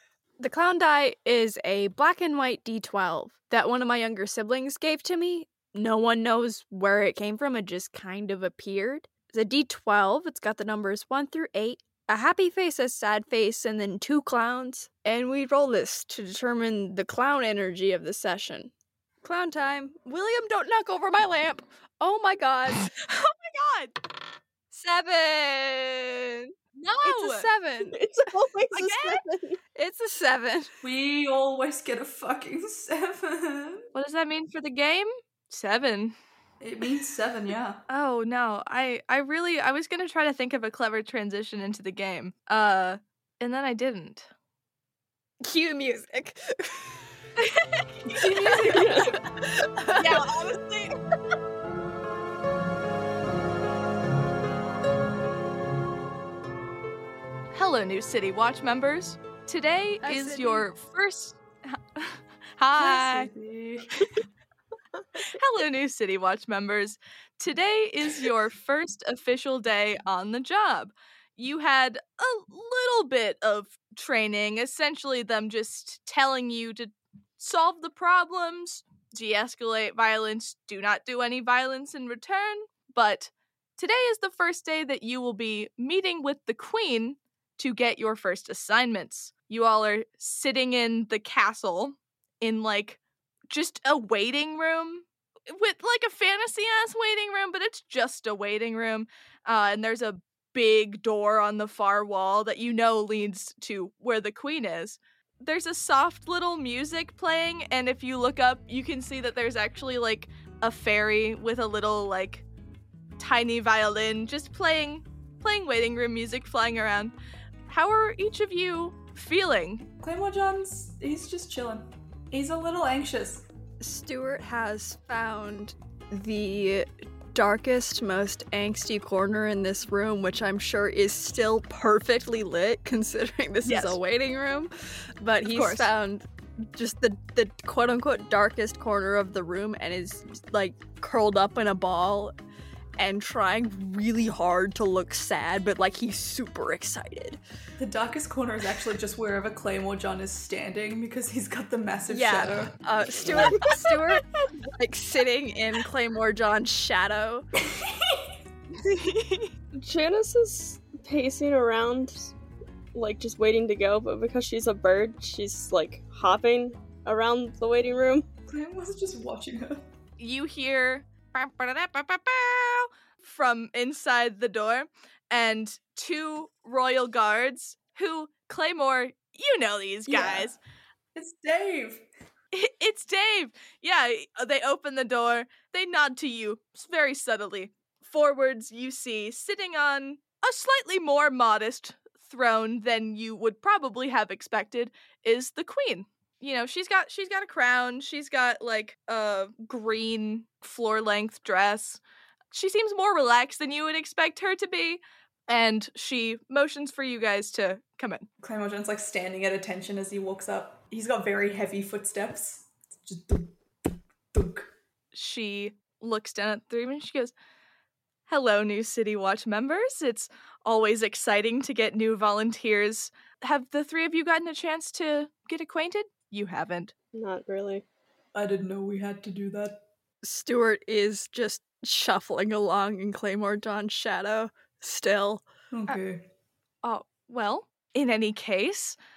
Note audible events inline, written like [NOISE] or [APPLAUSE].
The clown die is a black and white D12 that one of my younger siblings gave to me. No one knows where it came from, it just kind of appeared. It's a D12, it's got the numbers 1 through 8, a happy face, a sad face, and then two clowns. And we roll this to determine the clown energy of the session. Clown time. William, don't knock over my lamp. Oh my [LAUGHS] god. oh my god! Seven. No! It's a seven. It's always a Again? seven. [LAUGHS] It's a seven. We always get a fucking [LAUGHS] seven. what does that mean for the game? Seven. It means seven, yeah. Oh no, I I really I was gonna try to think of a clever transition into the game. Uh and then I didn't. Cue music. [LAUGHS] Yeah, honestly. Hello, new City Watch members. Today Hi, is Sydney. your first [LAUGHS] Hi. [LAUGHS] Hello, new City Watch members. Today is your first official day on the job. You had a little bit of training, essentially, them just telling you to solve the problems, de escalate violence, do not do any violence in return. But today is the first day that you will be meeting with the Queen to get your first assignments. You all are sitting in the castle in like just a waiting room with like a fantasy ass waiting room, but it's just a waiting room. Uh, and there's a big door on the far wall that you know leads to where the queen is. There's a soft little music playing, and if you look up, you can see that there's actually like a fairy with a little like tiny violin just playing playing waiting room music flying around. How are each of you feeling Claymore John's, he's just chilling. He's a little anxious. Stuart has found the darkest, most angsty corner in this room, which I'm sure is still perfectly lit [LAUGHS] considering this Yes. is a waiting room. But Of he's course. found just the, the quote unquote darkest corner of the room and is like curled up in a ball and trying really hard to look sad, but like he's super excited. The darkest corner is actually just wherever Claymore John is standing because he's got the massive Yeah. shadow. Uh, Stuart, Stuart, like sitting in Claymore John's shadow. Janice is pacing around, like just waiting to go, but because she's a bird, she's like hopping around the waiting room. Claymore's just watching her. you hear "Bum, ba-da-da, ba-ba-bow" from inside the door and two royal guards who Claymore, you know these Yeah. guys. It's Dave. [LAUGHS] It's Dave. Yeah, uh, they open the door. They nod to you s- very subtly. Forwards, you see, sitting on a slightly more modest throne than you would probably have expected, is the queen. You know, she's got she's got a crown. She's got like a green floor length dress. She seems more relaxed than you would expect her to be, and she motions for you guys to come in. Claymore John's like standing at attention as he walks up. He's got very heavy footsteps. It's Just thunk, thunk, thunk. she looks down at the room and she goes, Hello, new City Watch members. It's always exciting to get new volunteers. Have the three of you gotten a chance to get acquainted? You haven't. Not really. I didn't know we had to do that. Stuart is just shuffling along in Claymore Dawn's shadow still. Okay. Oh, well, in any case,